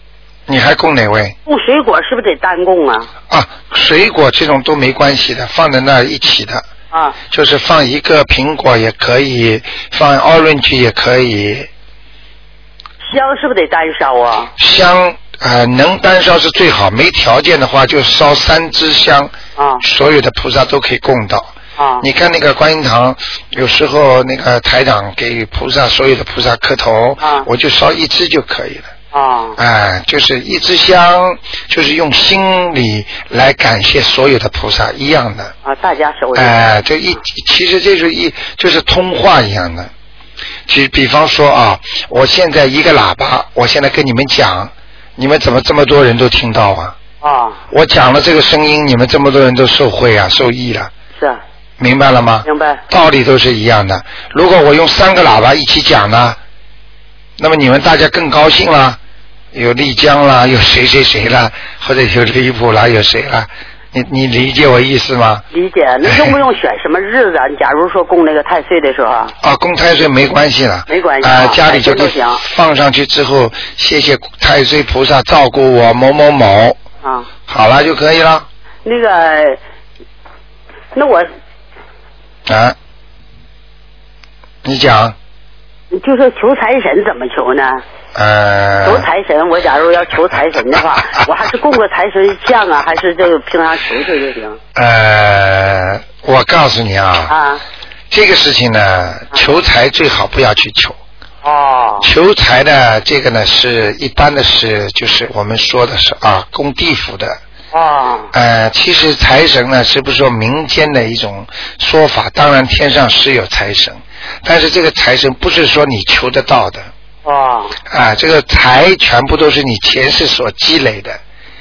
你还供哪位？供水果是不是得单供啊？啊，水果这种都没关系的，放在那儿一起的。啊就是放一个苹果也可以，放 orange 也可以，香是不是得单烧啊？香呃能单烧是最好，没条件的话就烧三支香，啊所有的菩萨都可以供到。啊你看那个观音堂，有时候那个台长给菩萨所有的菩萨磕头，啊我就烧一支就可以了。啊哎，就是一支香，就是用心里来感谢所有的菩萨一样的。啊！大家啊手里哎、这一其实这是一就是通话一样的。比比方说啊，我现在一个喇叭，我现在跟你们讲，你们怎么这么多人都听到啊？啊我讲了这个声音，你们这么多人都受惠啊，受益了，是啊明白了吗？明白道理都是一样的。如果我用三个喇叭一起讲呢，那么你们大家更高兴啦，有丽江啦，有谁谁谁啦，或者有李普啦，有谁啦？你你理解我意思吗？理解。那用不用选什么日子啊？你假如说供那个太岁的时候啊，啊，供太岁没关系了，没关系啊、啊家里就给哪天都行放上去之后，谢谢太岁菩萨照顾我某某某，啊，好了就可以了那个，那我啊。你讲，就说求财神怎么求呢？呃，求，财神，我假如要求财神的话 我还是供个财神像啊，还是就平常求求就行呃，我告诉你啊，啊？这个事情呢，求财最好不要去求，哦求财呢，这个呢是一般的是就是我们说的是啊，供地府的，哦呃，其实财神呢，是不是说民间的一种说法？当然，天上是有财神，但是这个财神不是说你求得到的哦啊、这个财全部都是你前世所积累的。